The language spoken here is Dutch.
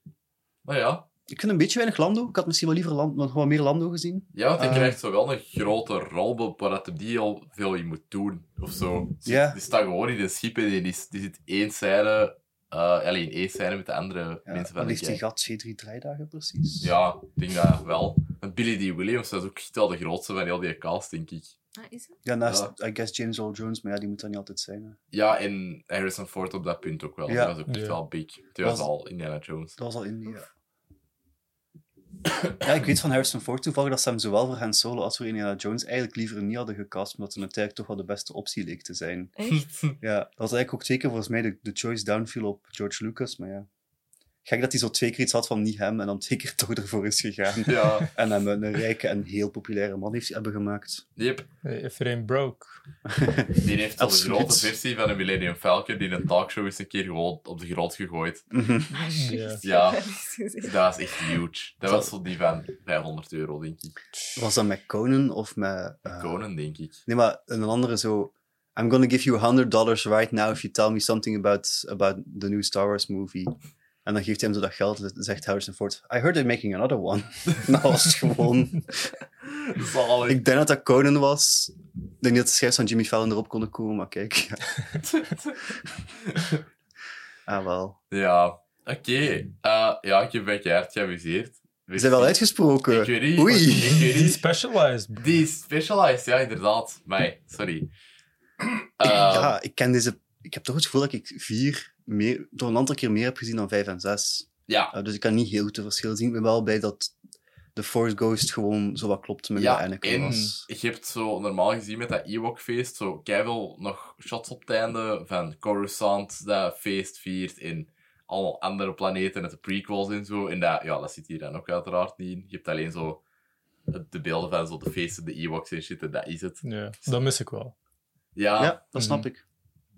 Maar ja, Ik vind een beetje weinig Lando. Ik had misschien wel liever land, nog wel meer Lando gezien. ja want hij Eh. krijgt zo wel een grote rol, maar dat hem die al veel in moet doen, of zo. Ja. Die staat gewoon in een schip en die, is- die zit één scène, eh alleen één scène met de andere Ja, mensen van dan de heeft die gang. gat twee, drie draaidagen precies. Ja, ik denk dat wel. En Billy D. Williams dat is ook echt wel de grootste van heel die cast, denk ik. Ah, is het? Ja, naast, I guess, James Earl Jones, maar ja, die moet dan niet altijd zijn. hè. Ja, en Harrison Ford op dat punt ook wel. Ja. Dat was ook echt Ja. wel big. Die was Was- al Indiana Jones. Dat was al in die, ja. Ja, ik weet van Harrison Ford toevallig dat ze hem zowel voor Han Solo als voor Indiana Jones eigenlijk liever niet hadden gecast, omdat hem uiteindelijk toch wel de beste optie leek te zijn. Echt? Ja, dat was eigenlijk ook zeker volgens mij de, de choice downfiel op George Lucas, maar ja. Gek dat hij zo twee keer iets had van niet hem en dan twee keer toch ervoor is gegaan. Ja, En hem een rijke en heel populaire man heeft hebben gemaakt. yep. Hey, if it ain't broke. die heeft al de Absoluut. grote versie van de Millennium Falcon die in een talkshow is een keer gewoon op de grond gegooid. Mhm. Ja. Ja. Dat Ah, is gezien. Dat is echt huge. Dat was zo die van 500 euro, denk ik. Was dat met Conan of met... eh, Conan, denk ik. Nee, maar een andere zo... I'm gonna give you $100 right now if you tell me something about, about the new Star Wars movie. En dan geeft hij hem zo dat geld en zegt Harrison Ford... I heard they're making another one. En dat was het gewoon... Zalig. Ik denk dat dat Conan was. Ik denk dat de schrijvers van Jimmy Fallon erop konden komen, maar kijk. ja. Ah, wel. ja, oké. Eh, ja, ik heb mij keihard geamuseerd. Ze zijn wel Ik uitgesproken. weet niet. Oei. Ik weet Die niet. specialized. bro. Die is specialized, ja, inderdaad. Maar, sorry. Eh, ja, ik ken deze... Ik heb toch het gevoel dat ik vier... Meer, door een aantal keer meer heb gezien dan vijf en zes. ja, Uh, dus ik kan niet heel goed het verschil zien. Ik ben wel bij dat de Force Ghost gewoon zo wat klopte met Ja, de Anakin en- was. je hebt zo normaal gezien met dat Ewok-feest zo keiveel nog shots op het einde van Coruscant dat feest viert en allemaal andere planeten met de prequels en zo. En dat, ja, dat zit hier dan ook uiteraard niet in. Je hebt alleen zo het- de beelden van zo de feesten, de Ewoks en shit, en dat is het. Ja, dat mis ik wel. Ja, ja, dat snap mhm. ik.